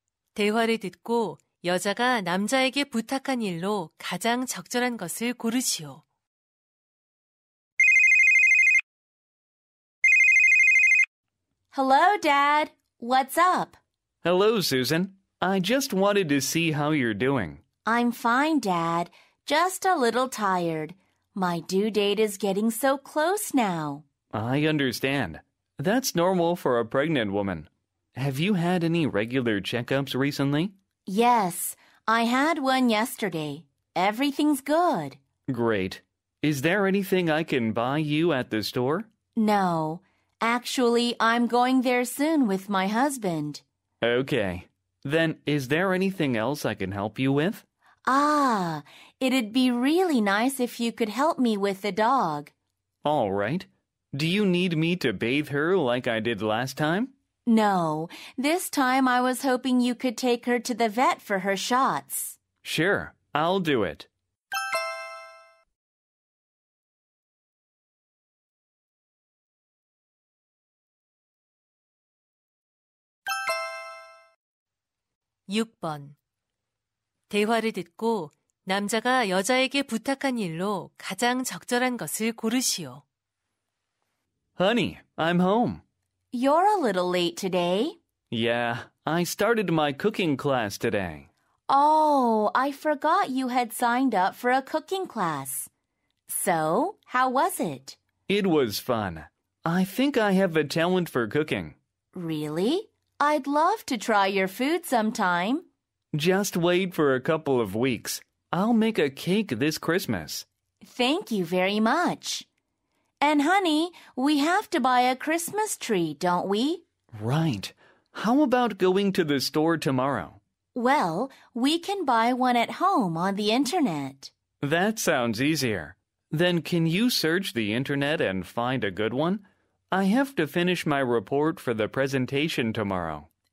대화를 듣고 여자가 남자에게 부탁한 일로 가장 적절한 것을 Dad. What's up? Hello, Susan. I just wanted to see how you're doing. I'm fine, Dad. Just a little tired. My due date is getting so close now. I understand. That's normal for a pregnant woman. Have you had any regular checkups recently? Yes, I had one yesterday. Everything's good. Great. Is there anything I can buy you at the store? No, actually, I'm going there soon with my husband. Okay. Then, is there anything else I can help you with? Ah, it'd be really nice if you could help me with the dog. All right. Do you need me to bathe her like I did last time? No, this time I was hoping you could take her to the vet for her shots. Sure, I'll do it. 육번 대화를 듣고 남자가 여자에게 부탁한 일로 가장 적절한 것을 고르시오. Honey, I'm home. You're a little late today. Yeah, I started my cooking class today. Oh, I forgot you had signed up for a cooking class. So, how was it? It was fun. I think I have a talent for cooking. Really? I'd love to try your food sometime. Just wait for a couple of weeks. I'll make a cake this Christmas. Thank you very much. And honey, we have to buy a Christmas tree, don't we? Right. How about going to the store tomorrow? Well, we can buy one at home on the internet. That sounds easier. Then can you search the internet and find a good one? I have to finish my report for the presentation tomorrow.